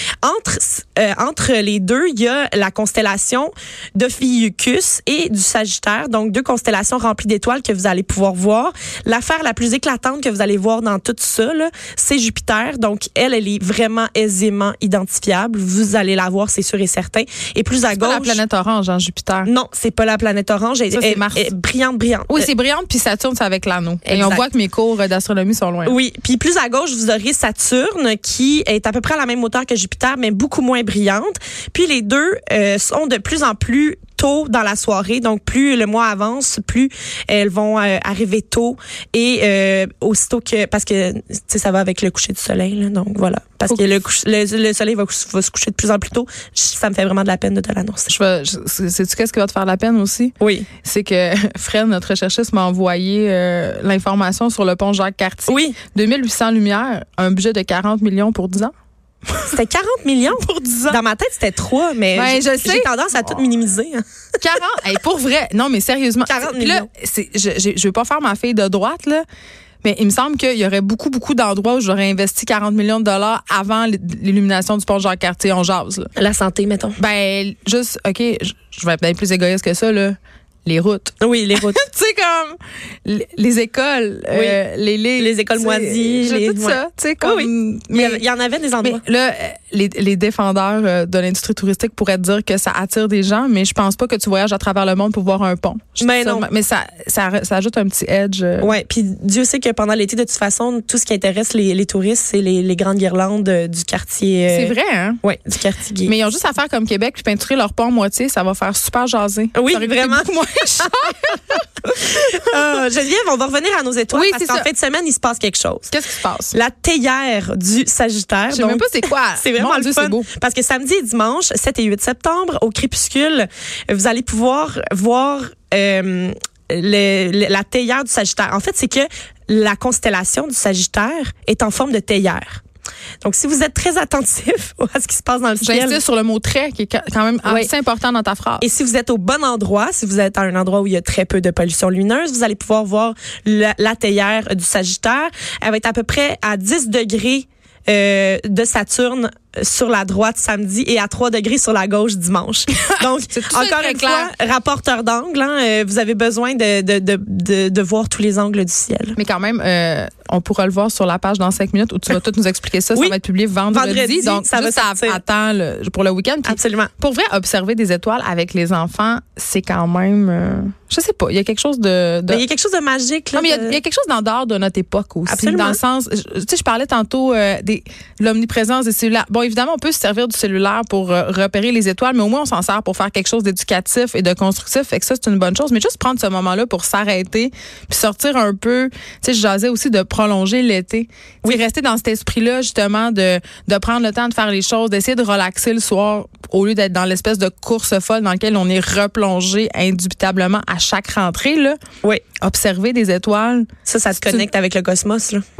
Entre, euh, entre les deux, il y a la constellation d'Ophiuchus et du Sagittaire, donc deux constellations remplies d'étoiles que vous allez pouvoir voir. L'affaire la plus éclatante que vous allez voir dans tout ça, là, c'est Jupiter. Donc, elle, elle est vraiment aisément identifiable. Vous allez la voir, c'est sûr et certain. Et plus à Pas gauche... la planète orange, hein, Jupiter. Non, c'est pas la planète orange. Elle, Ça, c'est elle- Mars. elle est brillante, brillante. Euh, Oui, c'est brillante, puis Saturne, c'est avec l'anneau. Et on Exact. voit que mes cours euh, d'astronomie sont loin. Oui, puis plus à gauche, vous aurez Saturne qui est à peu près à la même hauteur que Jupiter, mais beaucoup moins brillante. Puis les deux euh, sont de plus en plus tôt dans la soirée, donc plus le mois avance, plus euh, elles vont euh, arriver tôt et euh, aussitôt que parce que tu sais ça va avec le coucher du soleil, là, donc voilà parce que le, couche- le, le soleil va, cou- va se coucher de plus en plus tôt. Je- Ça me fait vraiment de la peine de te l'annoncer. Je vais- je- c'est- Sais-tu qu'est-ce qui va te faire la peine aussi? Oui, C'est que Fred, notre chercheuse, m'a envoyé euh, l'information sur le pont Jacques-Cartier. oui, 2800 lumières, un budget de 40 millions pour 10 ans. c'était 40 millions pour 10 ans. Dans ma tête, c'était 3, mais Ben, j'ai- je sais. j'ai tendance à tout minimiser. hein. 40, hey, pour vrai. Non, mais sérieusement. 40 Puis là, millions. c'est- je, je, je veux pas faire ma fille de droite, là. Mais il me semble qu'il y aurait beaucoup, beaucoup d'endroits où j'aurais investi 40 millions de dollars avant l- l'illumination du pont Jean-Cartier. On jase, là. La santé, mettons. Ben, juste, OK, je je vais être plus égoïste que ça, là. Les routes. Oui, les routes. Tu sais, comme l- les écoles, Oui. euh, les ligues, Les écoles tu sais, moisies, je- les- tout ouais. ça. Tu sais, comme. Oui, Mais Mais, il y en avait des mais endroits. là, euh, les, les défendeurs euh, de l'industrie touristique pourraient te dire que ça attire des gens, mais je pense pas que tu voyages à travers le monde pour voir un pont. Je dis Mais ça de non. même. Mais ça, ça, ça ajoute un petit edge. euh. Ouais, puis Dieu sait que pendant l'été, de toute façon, tout ce qui intéresse les, les touristes, c'est les, les grandes guirlandes euh, du quartier. euh, C'est vrai, hein? Ouais, du quartier gay. Mais ils ont juste à faire comme Québec puis peinturer leur pont en moitié, ça va faire super jaser. Oui, Ça aurait coûté vraiment. beaucoup moins cher. Ah, Geneviève, on va revenir à nos étoiles Oui, parce c'est qu'en ça. fin de semaine, il se passe quelque chose. Qu'est-ce qui se passe? La théière du Sagittaire. Je sais donc- même pas c'est quoi. C'est vraiment Mon le Dieu, fun. c'est beau. Parce que samedi et dimanche, 7 et 8 septembre, au crépuscule, vous allez pouvoir voir euh, le- le- la théière du Sagittaire. En fait, c'est que la constellation du Sagittaire est en forme de théière. Donc, si vous êtes très attentif à ce qui se passe dans le ciel, J'insiste sur le mot trait qui est quand même Oui. assez important dans ta phrase. et si vous êtes au bon endroit, si vous êtes à un endroit où il y a très peu de pollution lumineuse, vous allez pouvoir voir la, la théière du Sagittaire. Elle va être à peu près à 10 degrés euh, de Saturne sur la droite samedi et à 3 degrés sur la gauche dimanche. Donc, C'est tout de suite encore très une fois, rapporteur d'angle, hein, euh, vous avez besoin de, de, de, de, de voir tous les angles du ciel. Mais quand même, euh, on pourra le voir sur la page dans cinq minutes où tu vas tout nous expliquer ça. Oui. Ça va être publié vendredi. Vendredi, donc, ça va juste à- sortir. attends le- pour le week-end. Puis, Absolument. Pour vrai, observer des étoiles avec les enfants, c'est quand même. euh, je sais pas. Il y a quelque chose de. de- Mais il y a quelque chose de magique. Là, non, Bah. Ah, mais il y a- de- il y, a quelque chose d'en dehors de notre époque aussi. Absolument. Dans le sens. je- Tu sais, je parlais tantôt euh, des- de l'omniprésence des cellulaires. Bon, Bon, évidemment, on peut se servir du cellulaire pour euh, repérer les étoiles, mais au moins, on s'en sert pour faire quelque chose d'éducatif et de constructif. Fait que ça, c'est une bonne chose. Mais juste prendre ce moment-là pour s'arrêter, puis sortir un peu. Tu sais, je jasais aussi de prolonger l'été. Oui, rester dans cet esprit-là, justement, de, de prendre le temps de faire les choses, d'essayer de relaxer le soir au lieu d'être dans l'espèce de course folle dans laquelle on est replongé indubitablement à chaque rentrée, là. Oui, Observer des étoiles. ça, ça te C'est une- connecte avec le cosmos. Là.